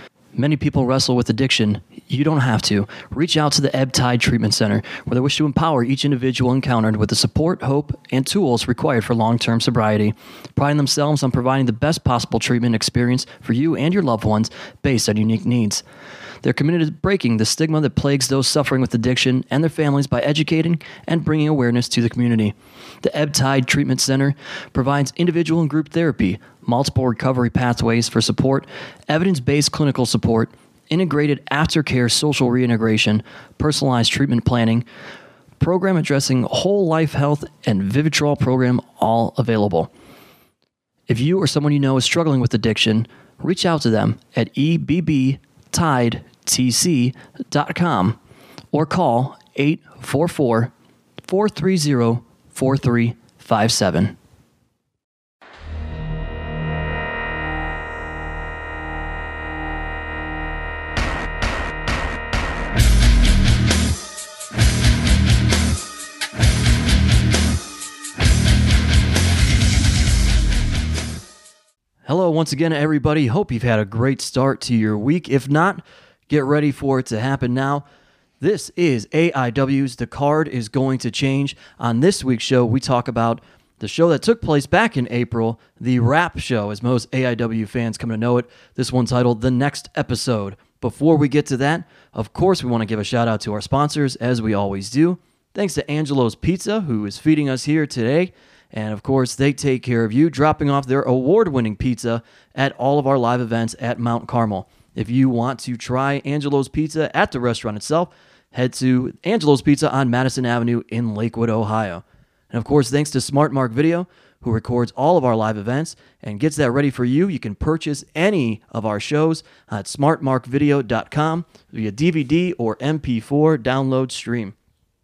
Many people wrestle with addiction. You don't have to. Reach out to the Ebb Tide Treatment Center, where they wish to empower each individual encountered with the support, hope, and tools required for long term sobriety, priding themselves on providing the best possible treatment experience for you and your loved ones based on unique needs. They're committed to breaking the stigma that plagues those suffering with addiction and their families by educating and bringing awareness to the community. The Ebb Tide Treatment Center provides individual and group therapy, multiple recovery pathways for support, evidence based clinical support, integrated aftercare social reintegration, personalized treatment planning, program addressing whole life health, and Vivitrol program all available. If you or someone you know is struggling with addiction, reach out to them at E ebbtidetc.com or call 844 430 4357. Hello, once again, everybody. Hope you've had a great start to your week. If not, get ready for it to happen now. This is AIW's The Card is Going to Change. On this week's show, we talk about the show that took place back in April, the rap show, as most AIW fans come to know it. This one titled The Next Episode. Before we get to that, of course, we want to give a shout out to our sponsors, as we always do. Thanks to Angelo's Pizza, who is feeding us here today. And of course, they take care of you, dropping off their award winning pizza at all of our live events at Mount Carmel. If you want to try Angelo's Pizza at the restaurant itself, head to Angelo's Pizza on Madison Avenue in Lakewood, Ohio. And of course, thanks to Smart Mark Video, who records all of our live events and gets that ready for you. You can purchase any of our shows at smartmarkvideo.com via DVD or MP4 download stream.